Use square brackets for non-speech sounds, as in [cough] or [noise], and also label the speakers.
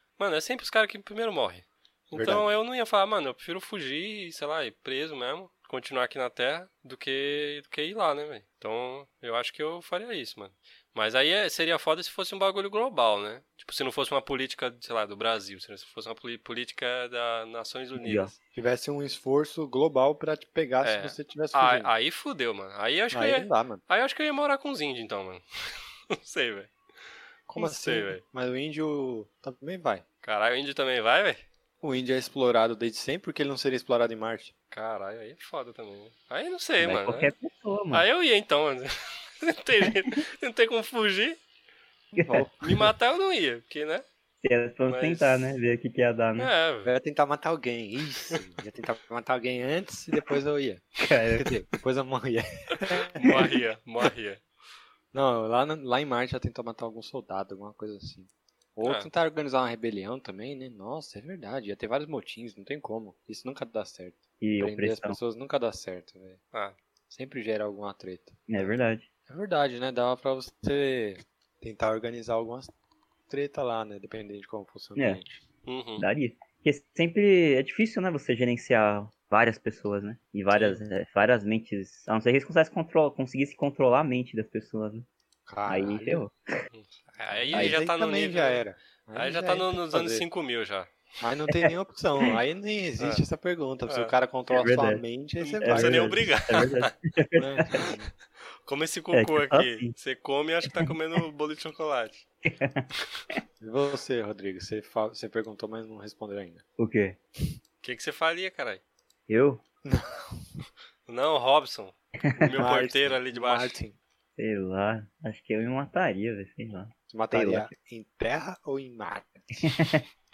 Speaker 1: Mano, é sempre os caras que primeiro morrem. Então eu não ia falar, mano, eu prefiro fugir, e, sei lá, ir preso mesmo, continuar aqui na Terra, do que, do que ir lá, né, velho? Então eu acho que eu faria isso, mano. Mas aí é- seria foda se fosse um bagulho global, né? Tipo, se não fosse uma política, sei lá, do Brasil, se não fosse uma poli- política das Nações Unidas.
Speaker 2: Tivesse um esforço global pra te pegar
Speaker 1: É.
Speaker 2: se você tivesse
Speaker 1: Aí,
Speaker 2: fugindo.
Speaker 1: aí fudeu, mano. Aí eu acho que eu
Speaker 2: Aí
Speaker 1: ia,
Speaker 2: não dá, mano.
Speaker 1: aí eu acho que eu ia morar com os índios, então, mano. [laughs] não sei, velho.
Speaker 2: Como
Speaker 1: não sei,
Speaker 2: assim?
Speaker 1: velho.
Speaker 2: Mas o índio também vai.
Speaker 1: Caralho, o índio também vai, velho?
Speaker 2: O índio é explorado desde sempre, porque ele não seria explorado em Marte.
Speaker 1: Caralho, aí é foda também. né? Aí não sei,
Speaker 3: Vai
Speaker 1: mano.
Speaker 3: qualquer pessoa, [laughs] mano.
Speaker 1: Aí eu ia então, mano. [laughs] não, tem, jeito, não tem como fugir.
Speaker 3: É.
Speaker 2: Bom,
Speaker 1: Me matar eu não ia, porque, né?
Speaker 3: Eles vão
Speaker 1: mas-
Speaker 3: tentar, né? Ver o que, que ia dar, né?
Speaker 1: É, velho.
Speaker 2: eu ia tentar matar alguém, isso. Eu ia tentar matar alguém antes e depois eu ia. Quer
Speaker 3: Cara,
Speaker 2: dizer, depois eu morria.
Speaker 1: morria, morria.
Speaker 2: Não, lá, na- lá em Marte já tentou matar algum soldado, alguma coisa assim. Ou
Speaker 1: Ah.
Speaker 2: tentar organizar uma rebelião também, né? Nossa, é verdade. Ia ter vários motins, não tem como. Isso nunca dá certo.
Speaker 3: e
Speaker 2: Prender as
Speaker 3: opressão.
Speaker 2: pessoas nunca dá certo, velho.
Speaker 1: Ah.
Speaker 2: Sempre gera alguma treta.
Speaker 3: É verdade.
Speaker 2: É verdade, né? Dava pra você tentar organizar algumas treta lá, né? Dependendo de como funciona o
Speaker 3: É.
Speaker 2: ambiente.
Speaker 1: Uhum.
Speaker 3: Daria. Porque sempre é difícil, né? Você gerenciar várias pessoas, né? E várias, é, várias mentes. A não ser que eles conseguissem controlar, conseguissem controlar a mente das pessoas, né?
Speaker 1: Ah,
Speaker 2: Caralho.
Speaker 3: Aí ferrou.
Speaker 1: Aí,
Speaker 2: Aí
Speaker 1: já tá no
Speaker 2: também
Speaker 1: nível.
Speaker 2: já era.
Speaker 1: Aí já tá no-
Speaker 2: não tem o
Speaker 1: nos
Speaker 2: que
Speaker 1: anos
Speaker 2: fazer.
Speaker 1: 5000 já.
Speaker 2: Aí não tem nem opção.
Speaker 1: [laughs]
Speaker 2: Aí nem existe essa pergunta. Se
Speaker 1: É.
Speaker 2: o cara controla
Speaker 3: É
Speaker 2: sua
Speaker 3: verdade.
Speaker 2: mente, aí
Speaker 1: Não
Speaker 2: você vai.
Speaker 1: precisa nem
Speaker 3: verdade. [laughs]
Speaker 1: obrigar.
Speaker 3: É
Speaker 1: [laughs]
Speaker 3: verdade.
Speaker 2: né?
Speaker 1: Come esse cocô
Speaker 3: É, que tá
Speaker 1: aqui.
Speaker 3: assim.
Speaker 1: Você come e acha que tá comendo [laughs] bolo de chocolate.
Speaker 2: E você, Rodrigo? Você, fa- você perguntou, mas não respondeu ainda.
Speaker 3: o quê?
Speaker 1: O que, que você faria, caralho?
Speaker 3: Eu?
Speaker 1: Não, Robson. O
Speaker 2: [laughs]
Speaker 1: meu
Speaker 2: Martin,
Speaker 1: porteiro ali de baixo.
Speaker 2: Martin,
Speaker 3: Sei lá. Acho que eu me mataria, velho. Sei lá.
Speaker 2: você mataria
Speaker 3: lá.
Speaker 2: em terra ou em mar?